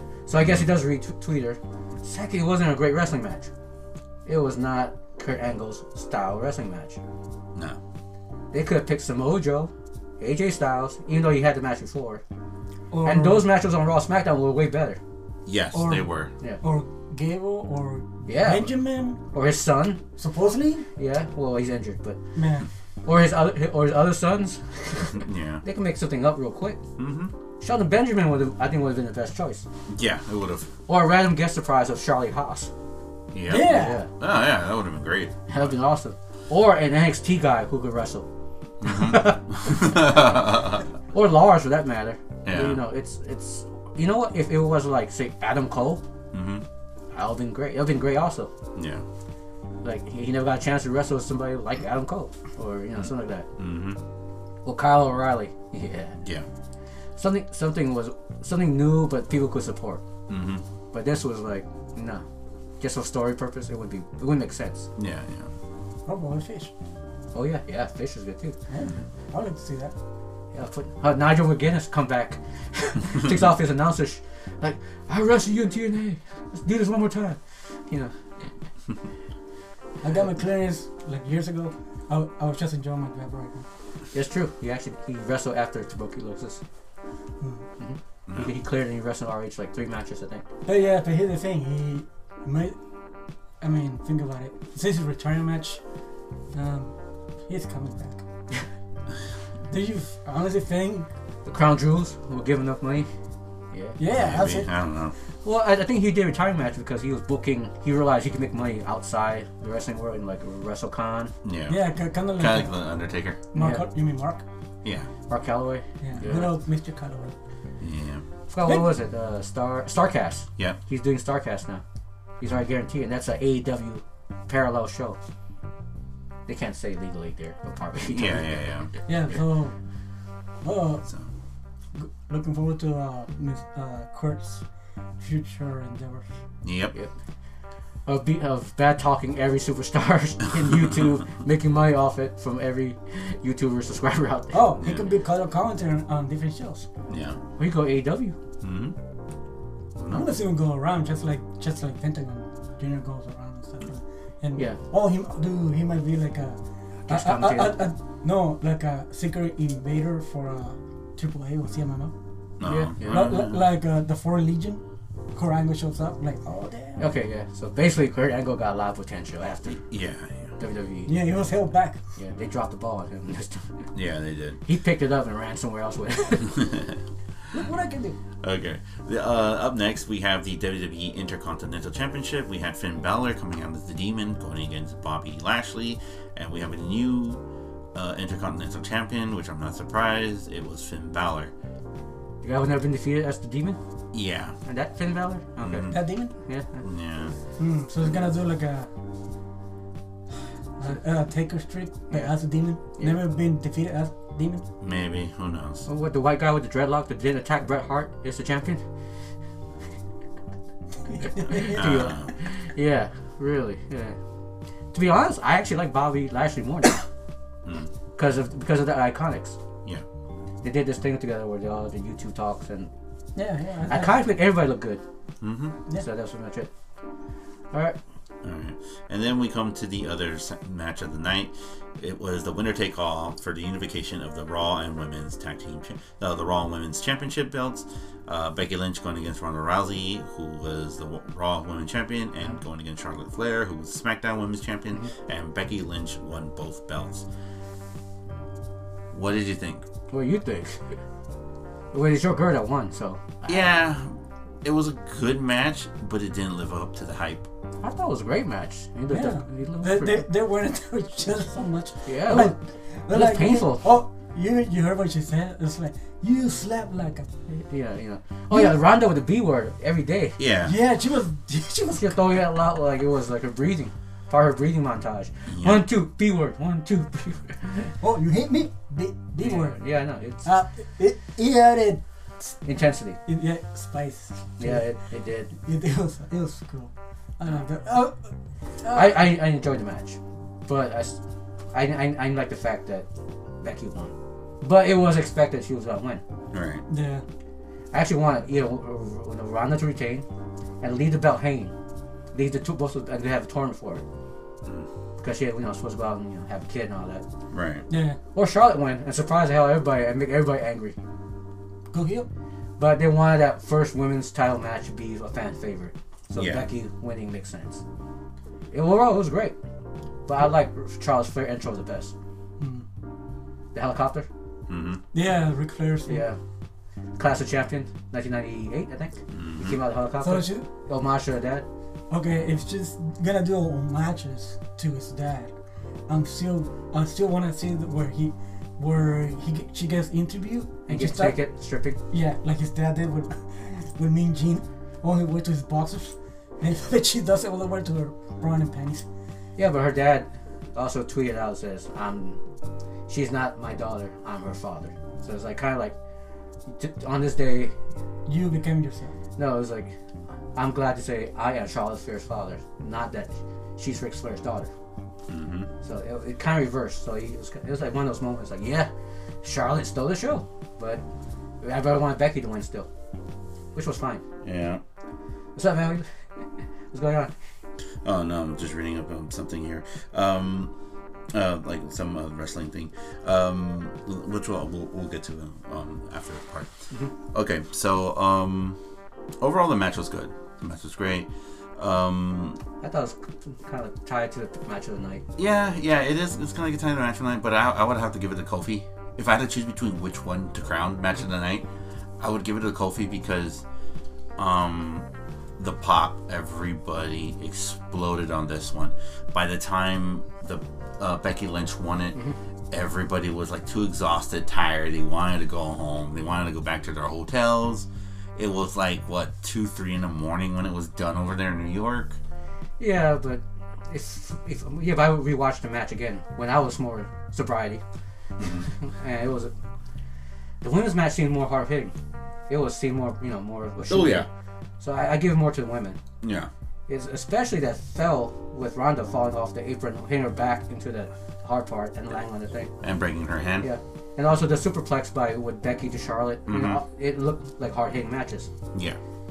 so I guess he does retweet her. Second, it wasn't a great wrestling match. it was not Kurt Angle's style wrestling match. No. They could have picked Samoa Joe, AJ Styles, even though he had the match before. Or, And those matches on Raw SmackDown were way better. Yes, Or- they were. Yeah. or Gable or Yeah. Benjamin Or his son. supposedly Yeah. Well, he's injured, but man or his other or his other sons. Yeah. They can make something up real quick. Mm-hmm. Sheldon Benjamin would have, I think would have been the best choice. Yeah, it would have. Or a random guest surprise of Charlie Haas. Yeah. Yeah. Oh yeah, that would have been great. That would have been awesome. Or an NXT guy who could wrestle. Mm-hmm. or Lars for that matter. Yeah. You know, it's it's you know what if it was like say Adam Cole, hmm that would have been great. It would have been great also. Yeah. Like he he never got a chance to wrestle with somebody like Adam Cole or you know, something like that. Mm-hmm. Or Kyle O'Reilly. Yeah. Yeah. Something something was something new but people could support. Mm-hmm. But this was like, no. Just for story purpose it would be it would make sense. Yeah. Yeah. or Bobby Fish. Oh yeah, yeah, Fish is good too. Yeah. I would like to see that. Yeah, put, uh, Nigel McGuinness come back, takes off his announcer, sh- like I wrestle you in TNA. Let's do this one more time. You know, I got my clearance like years ago. I, I was just enjoying my job right now. it's true. He actually he wrestled after tuberculosis. Hmm. Mm-hmm. He, he cleared and he wrestled RH like three matches, I think. But yeah, but here's the thing. He might. I mean, think about it. Since his retirement match, um, he's coming back. Do you f- honestly think? The Crown Jewels were giving up money. Yeah. Yeah, that's Maybe. it. I don't know. Well, I, I think he did retiring match because he was booking. He realized he could make money outside the wrestling world in like WrestleCon. Yeah. Yeah, kind of like Kind of like the Undertaker. Mark. Yeah. You mean Mark? Yeah. Mark Calloway. Yeah. Yeah. Good old Mr. Calloway. Yeah. I forgot what was it? Uh, Star Starcast. Yeah. He's doing Starcast now. He's already guaranteed, and that's an AEW parallel show. They can't say legally there, but probably. Yeah. Yeah. Yeah. So, oh, So. g- looking forward to uh, Miss uh, Kurt's future endeavors. Yep. Of, be, of bad talking every superstar in YouTube, making money off it from every YouTuber subscriber out there. Oh, he Yeah. could be color commentator on different shows. Yeah. We go E AEW. Mm-hmm. I'm gonna see him go around just like just like Pentagon Junior goes around and stuff. Like, and Yeah. oh, he dude, he might be like a, a, Guest a- a- commentator. a- a- no, like a secret invader for uh, AAA or CMMO. No. Yeah. Li- li- like uh, the Foreign Legion, Korango shows up. Like oh damn. Okay, yeah. So basically, Kurt Angle got a lot of potential after Yeah. WWE. Yeah, he was held back. Yeah, they dropped the ball on him. this time. Yeah. Yeah. They did. he picked it up and ran somewhere else with it. Look what I can do. Okay. The, uh, up next, we have the WWE Intercontinental Championship. We had Finn Balor coming out as the Demon, going against Bobby Lashley, and we have a new uh, Intercontinental Champion, which I'm not surprised. It was Finn Balor. The guy who never been defeated as the demon? Yeah. And that Finn Balor? Okay. Mhm. That demon. Yeah. Yeah. Hmm. So he's gonna do like a. Uh, Taker Street, but as a demon, Yeah. never been defeated as demon. Maybe. Who knows? What, the white guy with the dreadlock that didn't attack Bret Hart is the champion? Uh, Yeah, really. Yeah. To be honest, I actually like Bobby Lashley more now. Because of because of the Iconics, Hmm. yeah. they did this thing together where they all did YouTube talks, and Yeah, yeah. I- I- Iconics make everybody look good. Mm-hmm. Yeah. So that's pretty much it. All right. All right. And then we come to the other s- match of the night. It was the winner take all for the unification of the Raw and Women's Tag Team, cha- uh, the Raw and Women's Championship belts. Uh, Becky Lynch going against Ronda Rousey, who was the w- Raw Women Champion, and going against Charlotte Flair, who was SmackDown Women's Champion. And Becky Lynch won both belts. What did you think? What do you think? Well, it's your girl that won, so Yeah, it was a good match, but it didn't live up to the hype. I thought it was a great match. He looked Yeah. up- he looked They, pretty- they, they weren't just so much. Yeah, Like, it they're was like, painful. Oh, you you heard what she said? It's like you slept like a. yeah, you know. Oh yeah, Ronda with the B word every day. Yeah. Yeah, she was she was She throwing it out loud like it was like her breathing, part of her breathing montage. Yeah. One two B word, one two B word. Oh, you hit me? B, B word. Yeah, I know. It's Uh, it it added intensity. it, yeah spice. Yeah, it, it did. It, it was it was cool. I don't know. Oh, I, I, I enjoyed the match, but I, s- I, I- I like the fact that Becky won. But it was expected she was gonna win. All right. yeah. uh, I actually wanted you know R- R- Ronda to retain and leave the belt hanging. These the two both and they have a tournament for it. Because she, you know, supposed to go out and you know, have a kid and all that. Right. Yeah, Or Charlotte win and surprise the hell out of everybody and make everybody angry. go heel. But they wanted that first women's title match to be a fan favorite. So Yeah. Becky winning makes sense. It, overall, it was great. But I like Charles Flair intro the best. Mm. The helicopter? Mm-hmm. Yeah, Ric Flair's. Yeah. Class of Champions, 1998, I think. He came out of the So helicopter. she, Homage to her dad. okay, if she's gonna do matches to his dad, I'm still, I still wanna see the, where he, where he ge- she gets interviewed And she get start- ticket, stripping. Yeah, like his dad did with, with Mean Gene on his way to his boxers, and that she does it all the way to her bra and panties. Yeah, but her dad also tweeted out says, "I'm, she's not my daughter. I'm her father." So it's like kind of like, t- on this day, You became yourself. no, it was like, I'm glad to say I am Charlotte Flair's father, not that she's Ric Flair's daughter. Mm-hmm. So it, it kind of reversed. So he, it, was, it was like one of those moments, like yeah, Charlotte stole the show, but I rather wanted Becky to win still, which was fine. Yeah. What's up, man? What's going on? Oh no, I'm just reading up um, something here. Um, uh, like some uh, wrestling thing, um, l- which we'll, we'll, we'll get to um, after the part. Okay, so um, overall the match was good. The match was great. Um, I thought it was kind of tied to the match of the night. yeah, yeah, it is. It's kind of like a time of match of the night, but I, I would have to give it to Kofi. If I had to choose between which one to crown match of the night, I would give it to Kofi because um, the pop everybody exploded on this one. By the time the uh, Becky Lynch won it, everybody was like too exhausted, tired. They wanted to go home. They wanted to go back to their hotels. It was like what two, three in the morning when it was done over there in New York. Yeah, but if if yeah, if I would rewatch the match again when I was more sobriety, and it was the women's match seemed more hard hitting. It was seemed more you know more. Of a shooting. So I, I give more to the women. yeah. It's especially that fell with Ronda falling off the apron, hitting her back into the hard part and landing on the thing. And breaking her hand. Yeah. And also the superplex by with Becky to Charlotte, you know, it looked like hard hitting matches, yeah.